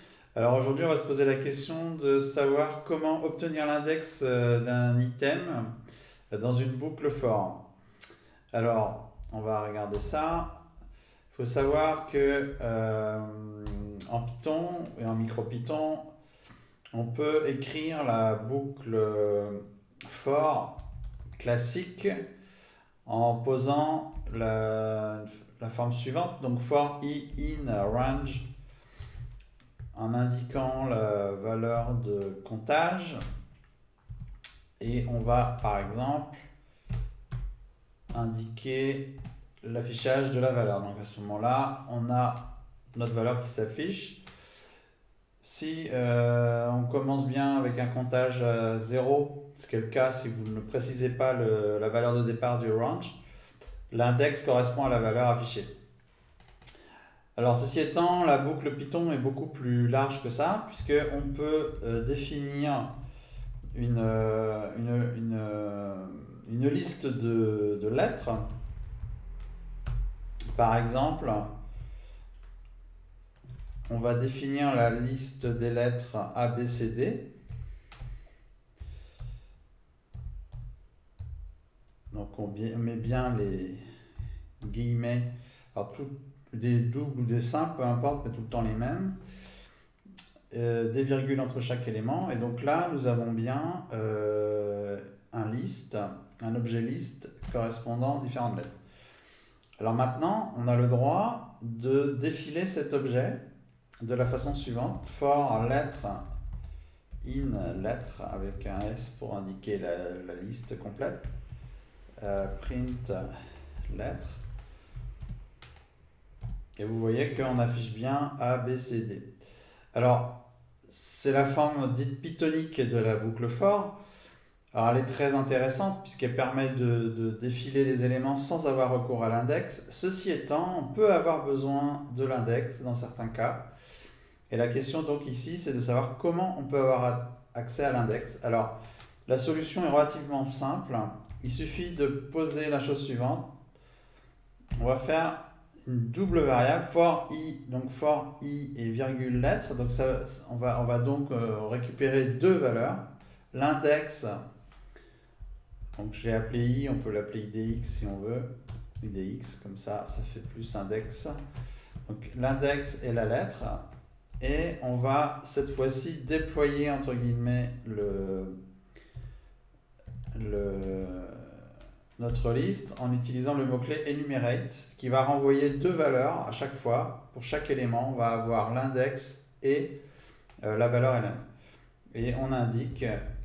Alors aujourd'hui, on va se poser la question de savoir comment obtenir l'index euh, d'un item dans une boucle for. Alors, on va regarder ça. Il faut savoir que euh, en Python et en MicroPython, on peut écrire la boucle for classique en posant la, la forme suivante, donc for i in range, en indiquant la valeur de comptage. Et on va par exemple indiquer l'affichage de la valeur. Donc à ce moment-là, on a notre valeur qui s'affiche. Si euh, on commence bien avec un comptage à 0, ce qui est le cas si vous ne précisez pas la valeur de départ du range, L'index correspond à la valeur affichée. Alors ceci étant, la boucle Python est beaucoup plus large que ça, puisqu'on peut euh, définir une, euh, euh, une, liste de, de, lettres. Par exemple, on va définir la liste des lettres A, B, C, D. Donc on met bien les guillemets, alors tout, des doubles ou des simples, peu importe, mais tout le temps les mêmes. Euh, des virgules entre chaque élément. Et donc là, nous avons bien euh, un liste, un objet liste correspondant à différentes lettres. Alors maintenant, on a le droit de défiler cet objet de la façon suivante. For lettre in lettre avec un S pour indiquer la liste complète. Euh, print lettre. Et vous voyez qu'on affiche bien A, B, C, D. Alors, c'est la forme dite pythonique de la boucle for. Alors, elle est très intéressante puisqu'elle permet de, de, défiler les éléments sans avoir recours à l'index. Ceci étant, on peut avoir besoin de l'index dans certains cas. Et la question donc ici, c'est de savoir comment on peut avoir accès à l'index. Alors, la solution est relativement simple. Il suffit de poser la chose suivante. On va faire double variable for i, donc for i et virgule lettre. Donc ça, on, va, on va donc euh, récupérer deux valeurs. L'index, donc je l'ai appelé i, on peut l'appeler idx si on veut. idx, comme ça, ça fait plus index. Donc l'index et la lettre. Et on va cette fois-ci déployer entre guillemets le, le, notre liste en utilisant le mot-clé enumerate qui va renvoyer deux valeurs à chaque fois. Pour chaque élément, on va avoir l'index et euh, la valeur elle-même. Et on indique